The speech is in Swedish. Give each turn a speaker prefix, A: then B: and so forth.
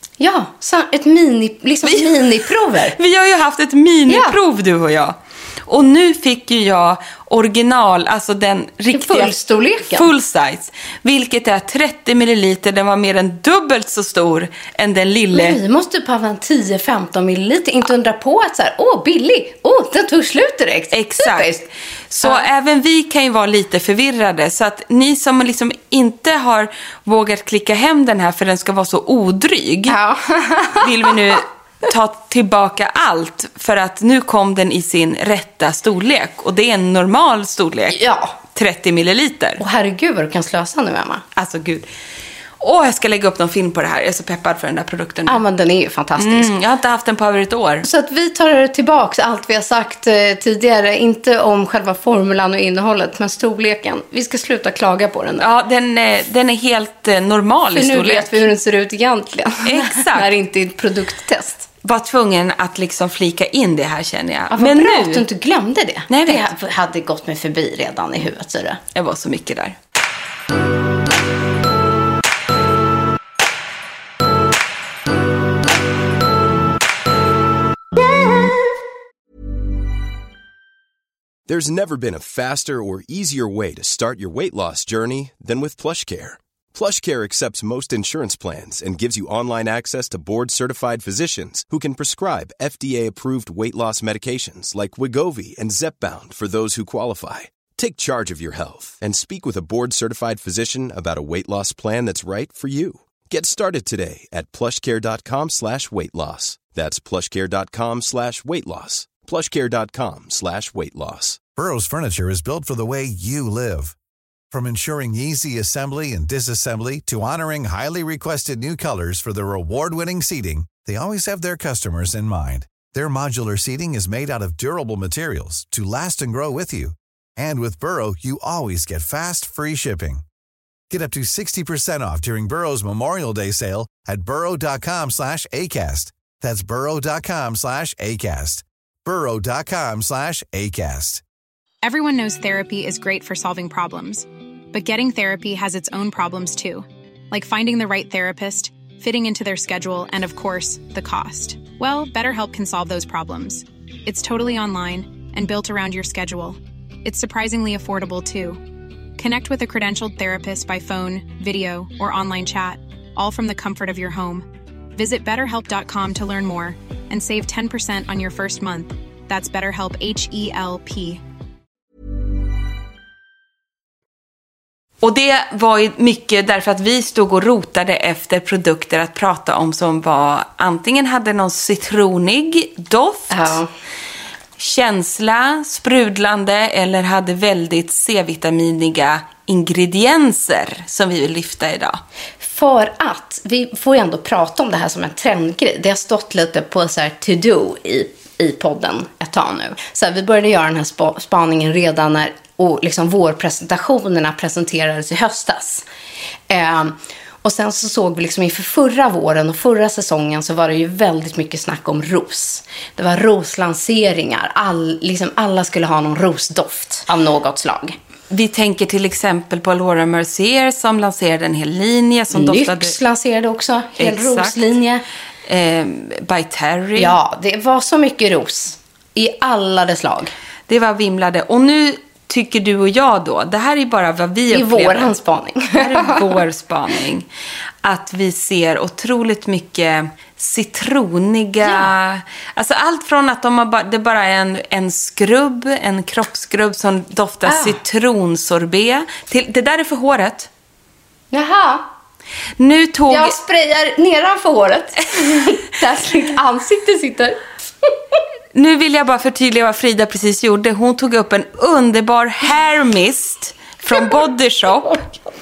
A: Ja, ett mini, liksom miniprover.
B: Vi har ju haft ett miniprov du och jag. Och nu fick ju jag original, alltså den riktiga...
A: Fullstorleken.
B: Full size. Vilket är 30 milliliter. Den var mer än dubbelt så stor än den lille.
A: Vi måste ha en 10-15 milliliter. Inte undra på att så här, åh, billig. Åh, den tog slut direkt.
B: Exakt.
A: Typiskt.
B: Så
A: Ja.
B: även vi kan ju vara lite förvirrade. Så att ni som liksom inte har vågat klicka hem den här för den ska vara så odryg.
A: Ja.
B: vill vi nu ta tillbaka allt. För att nu kom den i sin rätta storlek. Och det är en normal storlek.
A: Ja.
B: 30 milliliter.
A: Åh herregud vad du kan slösa nu, Emma.
B: Alltså gud. åh, jag ska lägga upp någon film på det här. Jag är så peppad för den där produkten.
A: Ja, men den är ju fantastisk.
B: Mm, jag har inte haft den på över ett år.
A: Så att vi tar tillbaka allt vi har sagt eh, tidigare. Inte om själva formulan och innehållet, men storleken. Vi ska sluta klaga på den nu.
B: Ja, den, eh, den är helt eh, normal
A: För
B: i
A: nu
B: storlek.
A: vet vi hur den ser ut egentligen.
B: Exakt.
A: När det inte är ett produkttest.
B: Var tvungen att liksom flika in det här känner jag.
A: Ja, vad
B: Men
A: bra
B: nu,
A: att du inte glömde det.
B: Nej,
A: det hade gått mig förbi redan i huvudet. Så det.
B: jag var så mycket där.
C: There's never been a faster or easier way to start your weight loss journey than with PlushCare. PlushCare accepts most insurance plans and gives you online access to board-certified physicians who can prescribe FDA-approved weight loss medications like Wigovi and Zepbound for those who qualify. Take charge of your health and speak with a board-certified physician about a weight loss plan that's right for you. Get started today at plushcare.com slash weight loss. That's plushcare.com slash weight loss. plushcare.com slash weight loss.
D: Burrow's furniture is built for the way you live. From ensuring easy assembly and disassembly to honoring highly requested new colors for their award-winning seating, they always have their customers in mind. Their modular seating is made out of durable materials to last and grow with you. And with Burrow, you always get fast, free shipping. Get up to 60% off during Burrow's Memorial Day sale at burrow.com slash ACAST. That's burrow.com slash ACAST. burrow.com slash ACAST.
E: Everyone knows therapy is great for solving problems, but getting therapy has its own problems too, like finding the right therapist, fitting into their schedule, and of course, the cost. Well, BetterHelp can solve those problems. It's totally online and built around your schedule. It's surprisingly affordable too. Connect with a credentialed therapist by phone, video, or online chat, all from the comfort of your home. Visit betterhelp.com to learn more and save 10% on your first month. That's BetterHelp H E L P.
B: Och det var ju mycket därför att vi stod och rotade efter produkter att prata om som var antingen hade någon citronig doft,
A: Ja.
B: känsla, sprudlande eller hade väldigt C-vitaminiga ingredienser som vi vill lyfta idag.
A: För att, vi får ju ändå prata om det här som en trendgrej. Det har stått lite på så to-do i, i podden ett tag nu. Så här, vi började göra den här spa, spaningen redan när och liksom vårpresentationerna presenterades i höstas. Ehm, och sen så såg vi liksom inför förra våren och förra säsongen så var det ju väldigt mycket snack om ros. Det var roslanseringar. All, liksom alla skulle ha någon rosdoft av något slag.
B: Vi tänker till exempel på Laura Mercier som lanserade en hel linje som doftade...
A: Nyx lanserade också, hel
B: Exakt.
A: roslinje.
B: Eh, by Terry.
A: Ja, det var så mycket ros. I alla dess slag.
B: Det var vimlade. Och nu tycker du och jag då, det här är bara vad vi upplever.
A: vår spaning.
B: Det här är vår spaning. Att vi ser otroligt mycket citroniga... Alltså allt från att de bara, det bara är en, en skrubb, en kroppsskrubb som doftar
A: Ah.
B: citronsorbet. Till, det där är för håret.
A: Jaha.
B: Nu tog...
A: Jag sprayar nedanför håret. Där mitt ansikte sitter.
B: Nu vill jag bara förtydliga vad Frida precis gjorde. Hon tog upp en underbar hair mist från Body Shop